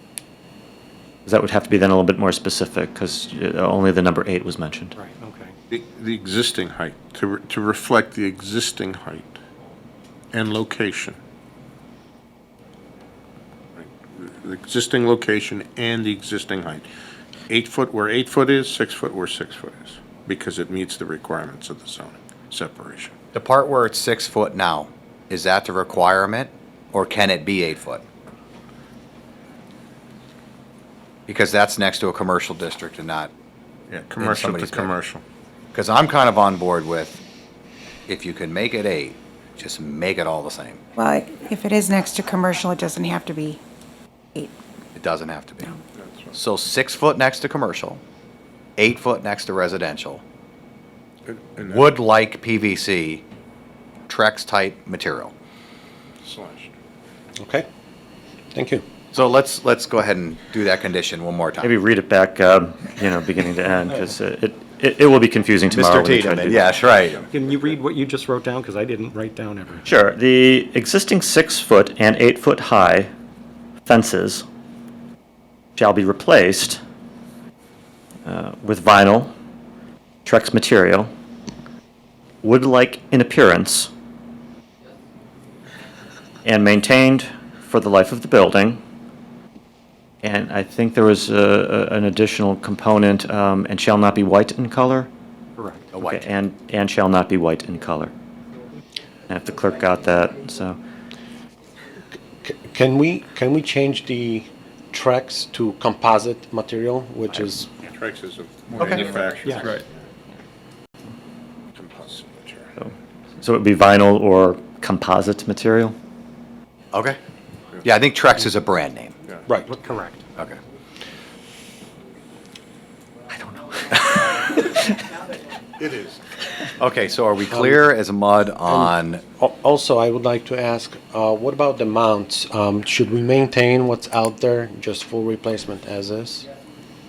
'Cause That would have to be then a little bit more specific, because only the number eight was mentioned. Right, okay. The the existing height, to, re- to reflect the existing height and location. Right, The the existing location and the existing height. Eight foot where eight foot is, six foot where six foot is, because it meets the requirements of the zoning separation. The part where it's six foot now, is that the requirement, or can it be eight foot? Because that's next to a commercial district and not, Yeah, commercial to somebody's bed. commercial. because I'm kind of on board with, if you can make it eight, just make it all the same. Well, if it is next to commercial, it doesn't have to be eight. It doesn't have to be. So six foot next to commercial, eight foot next to residential, And- and that wood like PVC, Trex type material. slashed. Okay, thank you. So let's, let's go ahead and do that condition one more time. Maybe read it back, um, you know, beginning to end, because it, it it will be confusing tomorrow. when we try to do that. Yes, right. Can you read what you just wrote down? Because I didn't write down everything. Sure. The existing six-foot and eight-foot-high fences shall be replaced uh, with vinyl, Trex material, wood-like in appearance, and maintained for the life of the building. And I think there was a- a- an additional component, um, and shall not be white in color? Correct. A Okay, white. And, and shall not be white in color. And if the clerk got that, so, C- Can we, can we change the tracks to composite material, which is, Trex is a manufacturer. Yeah. Right. Composite material. so it would be vinyl or composite material? Okay. Yeah, I think Trex is a brand name. right, Correct. Okay. I don't know. It is. Okay, so are we clear Um, as mud on, Al- Also, I would like to ask, uh, what about the mounts? Um, should we maintain what's out there, just full replacement as is?